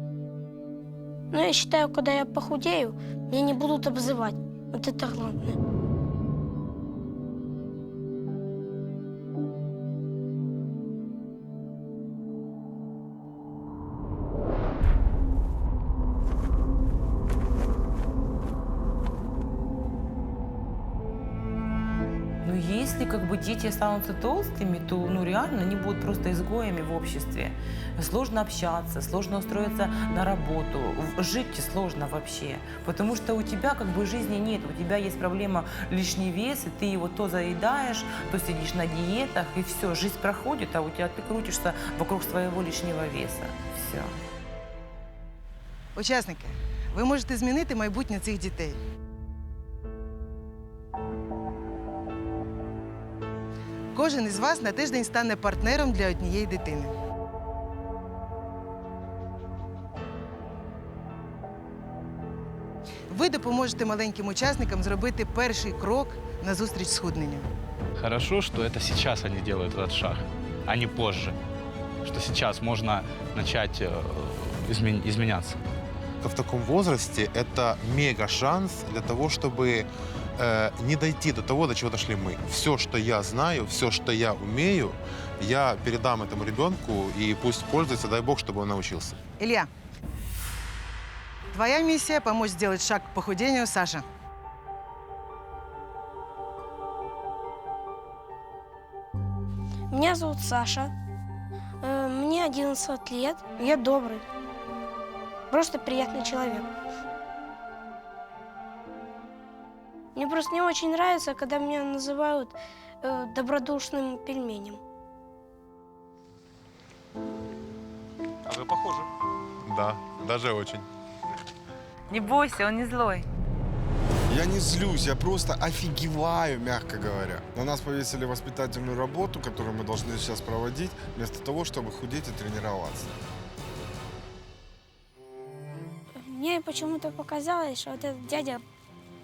Но я считаю, когда я похудею, меня не будут обзывать. Вот это главное. Дети останутся толстыми, то ну, реально они будут просто изгоями в обществе. Сложно общаться, сложно устроиться на работу, жить сложно вообще. Потому что у тебя как бы жизни нет, у тебя есть проблема лишний вес, и ты его то заедаешь, то сидишь на диетах, и все, жизнь проходит, а у тебя ты крутишься вокруг своего лишнего веса. Все. Участники, вы можете змінити майбутнє цих дітей. Кожен із вас на тиждень стане партнером для однієї дитини. Ви допоможете маленьким учасникам зробити перший крок на зустріч схудненню. Хорошо, что это сейчас они делают этот шаг, а не позже. Что сейчас можно начать э, измен- в таком возрасте это мега шанс для того, чтобы э, не дойти до того, до чего дошли мы. Все, что я знаю, все, что я умею, я передам этому ребенку и пусть пользуется, дай бог, чтобы он научился. Илья, твоя миссия – помочь сделать шаг к похудению Саше. Меня зовут Саша. Э, Мне 11 лет. Я добрый. Просто приятный человек. Мне просто не очень нравится, когда меня называют э, добродушным пельменем. А вы похожи. Да, даже очень. Не бойся, он не злой. Я не злюсь, я просто офигеваю, мягко говоря. На нас повесили воспитательную работу, которую мы должны сейчас проводить, вместо того, чтобы худеть и тренироваться. Мне почему-то показалось, что вот этот дядя,